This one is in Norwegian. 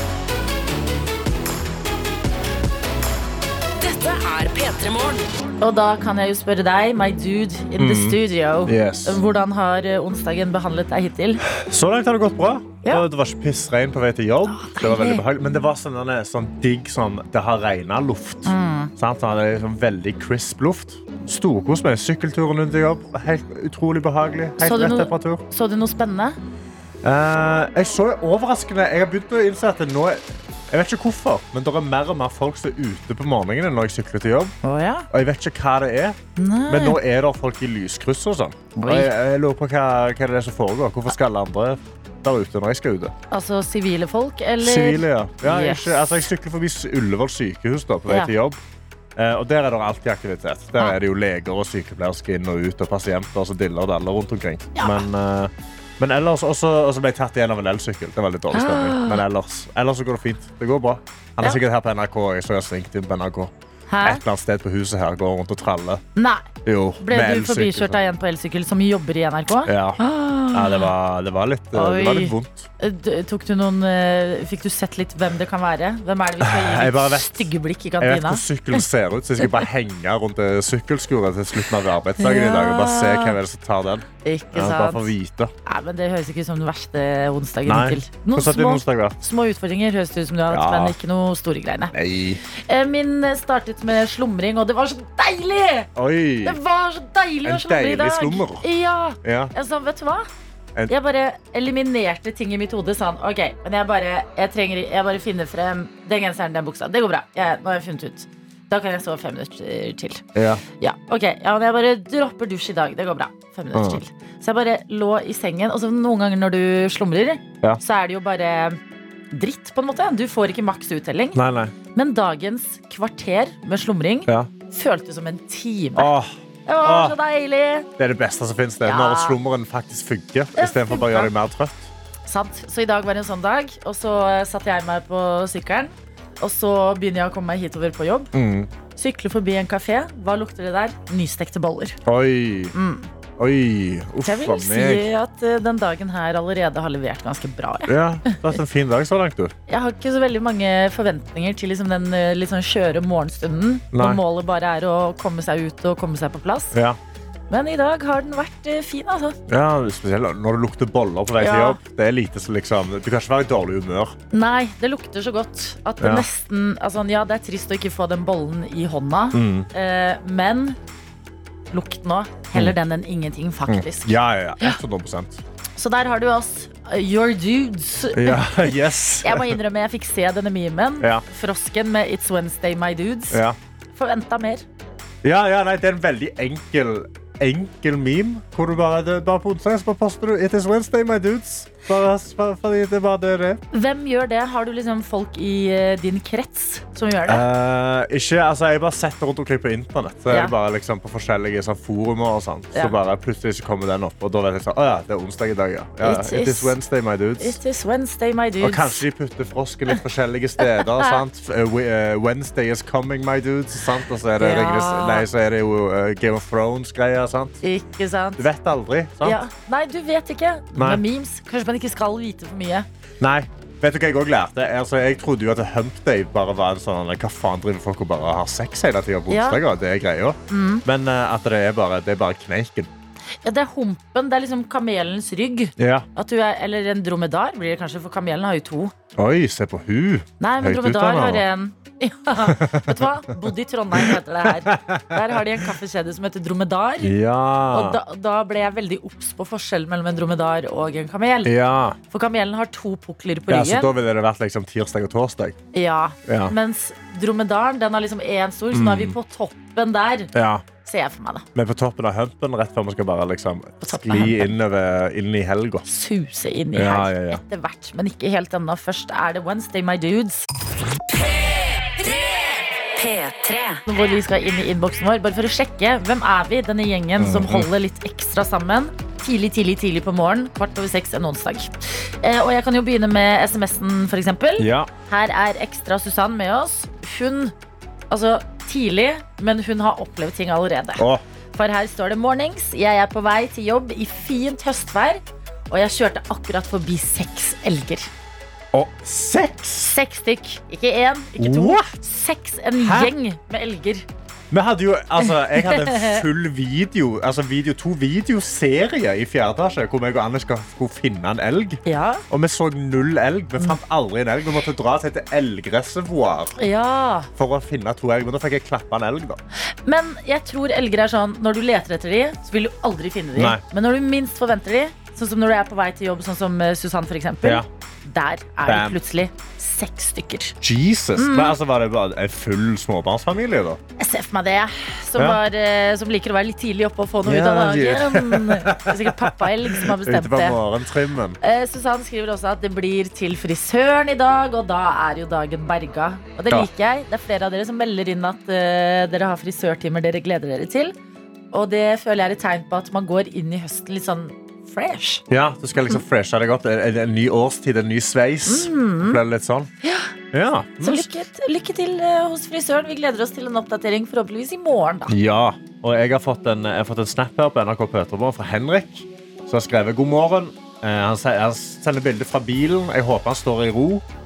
Dette er P3 Morgen. Og da kan jeg jo spørre deg, my dude in the studio. Mm. Yes. Hvordan har eh, onsdagen behandlet deg hittil? Så langt har det gått bra. Ja. Det var ikke pissregn på vei til jobb. det var veldig behagelig. Men det var sånn, denne- sånn digg sånn Det har regna luft. Mm. Sant? Sånn, det er sånn veldig crisp luft. Storkos med sykkelturen rundt i jobb. Helt utrolig behagelig. Så Helt du rett noe- temperatur. Så du noe spennende? Eh, jeg så overraskende Jeg har begynt å innse at det nå Jeg vet ikke hvorfor, men det er mer og mer folk som er ute på morgenene når jeg sykler til jobb. Å ja. Og jeg vet ikke hva det er, Nei. men nå er det folk i lyskryss og sånn. Og Oi. jeg, jeg lurer på hva, hva det er som foregår. Hvorfor skal alle andre der ute når jeg skal ute? Altså sivile folk, eller? Sivile, ja. ja jeg, Yes. ikke, altså, jeg sykler forbi S- Ullevål sykehus da, på vei Ja. til jobb. Eh, og der er det alltid aktivitet. Der Ja. er det jo leger og sykepleiere som skal inn og ut, og pasienter som diller og daller rundt omkring. Ja. Men, eh, men ellers Og så ble jeg tatt igjen av en elsykkel. Det er veldig dårlig stemning. Men ellers, ellers så går det fint. Det går bra. Ah. Han er Ja. sikkert her på NRK. Jeg så jeg svingte inn på NRK. Hæ? Et eller annet sted på huset her går rundt og traller. Nei. Jo, Ble med du forbikjørt av en på elsykkel som jobber i NRK? Ja. ja det, var, det, var litt, eh, det var litt Oi. vondt. D- Tok du noen, eh, fikk du sett litt hvem det kan være? Hvem er det vi skal Jeg gi bare litt vet- stygge blikk i Jeg vet kantina? hvordan sykkelen ser ut, så jeg skal bare henge rundt det sykkelskuret til slutten av arbeidsdagen i dag og bare se hvem er det som tar den. Ikke Ja, bare for sant? å vite. Nei, men Det høres ikke ut som den verste onsdagen Nei. hittil. Noen Hvordan har din små, onsdag vært? små utfordringer høres det ut som du har hatt, Ja. men ikke noe store greiene. Nei. Eh, Min eh, startet med slumring, og det var så deilig! Oi. Det var så deilig å En slumre i deilig dag. slummer. Ja. Ja. Jeg sa, vet du hva? En- Jeg bare eliminerte ting i mitt hode. Sa han, ok, men jeg bare, jeg trenger, jeg bare finner frem den genseren, den buksa. Det går bra. Jeg, nå har jeg funnet ut. Da kan jeg sove fem minutter eh, til. ja. Ja, ok. Ja, men jeg bare dropper dusj i dag. Det går bra. Fem minutter Mm. til. Så jeg bare lå i sengen. Og så noen ganger når du slumrer, Ja. så er det jo bare dritt, på en måte. Du får ikke maks uttelling. Nei, nei. Men dagens kvarter med slumring Ja. Ah. føltes som en time. Åh, Det var så Åh. deilig! det er det beste som finnes. Det. Ja. Når slummeren faktisk funker, istedenfor bare å gjøre deg mer trøtt. Sant. Så i dag var det en sånn dag, og så eh, satte jeg meg på sykkelen. Og så begynner jeg å komme meg hitover på jobb. Mm. Sykle forbi en kafé. Hva lukter det der? Nystekte boller. Oi. Oi. Uff Så Mm. jeg a vil si meg. at eh, den dagen her allerede har levert ganske bra. Jeg, Ja, det har vært en fin dag så langt, du. jeg har ikke så veldig mange forventninger til liksom den eh, litt sånn skjøre morgenstunden. Nei. Når målet bare er å komme seg ut og komme seg på plass. Ja. Men i dag har den vært eh, fin, altså. Ja, spesielt når du lukter boller på vei til Ja. jobb. Det er lite som liksom Du kan ikke være i dårlig humør. Nei, det lukter så godt at det Ja. nesten altså, Ja, det er trist å ikke få den bollen i hånda, Mm. eh, men lukt nå. Heller den enn ingenting, faktisk. Mm. Ja, ja, ja. 100 Så der har du oss. Your dudes. Ja, yes. Jeg må innrømme jeg fikk se denne memen. Ja. Frosken med It's Wednesday, my dudes. Ja. Forventa mer. Ja, ja, nei, det er en veldig enkel, enkel meme. Hvor du bare, det, er bare på onsdag så bare poster du It is Wednesday, my dudes. Bare, bare, fordi det er bare det det er. Hvem gjør det? Har du liksom folk i eh, din krets som gjør det? Eh, ikke, altså, jeg har bare sett det rundt omkring på internett. Så er Ja. det bare liksom på forskjellige sånn, forumer og sånt. Ja. Så bare plutselig så kommer den opp, og da vet jeg sånn, å ja, det er onsdag i dag, ja. ja It it, is- is, Wednesday, my dudes. It is Wednesday, my Og dudes. kanskje de putter frosken litt forskjellige steder. sant? Eh, we- eh, Wednesday is coming, my dudes. Sant? Og så er det, Ja. regress- nei, så er det jo eh, Game of Thrones-greier. sant? Ikke sant? Du vet aldri. sant? Ja. Nei, du vet ikke. Nei. Med memes. Kanskje man ikke skal vite for mye. Nei. Vet du hva Jeg også lærte? Altså, jeg trodde jo at hump day bare var en sånn Hva faen driver folk og bare har sex hele tida på Ja. Mm. onsdager? Det er greia. Men eh, at det er bare, det er bare kneiken. Ja, det er humpen. Det er liksom kamelens rygg. Ja. At du er, eller en dromedar blir det kanskje, for kamelen har jo to. Oi, se på hun. Nei, men Høyt dromedar utdannet, har da. en ja, Vet du hva? Bodd i Trondheim heter det her. Der har de en kaffekjede som heter Dromedar. Og Ja. da, da ble jeg veldig obs på forskjellen mellom en dromedar og en kamel. Ja. For kamelen har to pukler på ja, Så ryggen. da ville det vært liksom tirsdag og torsdag. Ja, Ja. Mm. Mens dromedaren den har liksom én stor, så nå er vi på toppen der. Ja. Ser jeg for meg, da. Men på toppen av humpen, rett før vi skal bare liksom toppen av skli humpen. innover inn i helga. Suse inn i Ja, her ja, ja. etter hvert, men ikke helt ennå. Først er det Wednesday, my dudes. P3. hvor vi skal inn i innboksen vår Bare for å sjekke hvem er vi, denne gjengen som Mm. holder litt ekstra sammen. Tidlig, tidlig, tidlig på morgenen. Kvart over seks en onsdag. Eh, og jeg kan jo begynne med SMS-en, f.eks. Ja. Her er ekstra Susann med oss. Hun altså, tidlig, men hun har opplevd ting allerede. Åh, For her står det mornings. Jeg er på vei til jobb i fint høstvær. Og jeg kjørte akkurat forbi seks elger. åh, seks! Seks stykk. Ikke én, ikke to. What? Seks. En Hæ? gjeng med elger. Vi hadde jo, altså, jeg hadde en full video, altså video, to videoserier i fjerde etasje, hvor jeg og Anders skulle finne en elg. Ja. Og vi så null elg. Vi fant aldri en elg. Vi måtte dra til et elgreservoar ja. for å finne to elg. Men da fikk jeg klappa en elg, da. Men jeg tror elger er sånn Når du leter etter de, så vil du aldri finne de. Nei. Men når du minst forventer de, sånn som når du er på vei til jobb, sånn som eh, Susann for eksempel, Ja. der er det Bam. plutselig seks stykker. Jesus. Men altså, var det bare en full småbarnsfamilie, da? Jeg ser for meg det, som, Ja. var, eh, som liker å være litt tidlig oppe og få noe ut av Ja, de- dagen. Det er sikkert pappaelg som har Ute bestemt på det. morgentrimmen. Eh, Susann skriver også at det blir til frisøren i dag, og da er jo dagen berga. Og det Ja. liker jeg. Det er flere av dere som melder inn at eh, dere har frisørtimer dere gleder dere til. Og det føler jeg er et tegn på at man går inn i høsten litt sånn fresh. Ja, du skal liksom freshe deg opp. En, en ny årstid, en ny sveis. Ble det litt sånn? Ja. Mm. Så lykke, lykke til eh, hos frisøren. Vi gleder oss til en oppdatering forhåpentligvis i morgen, da. Ja, og jeg har fått en, jeg har fått en snap her på NRK Pøterborg fra Henrik, som har skrevet god morgen. Eh, han, se- han sender bilder fra bilen. Jeg håper han står i ro.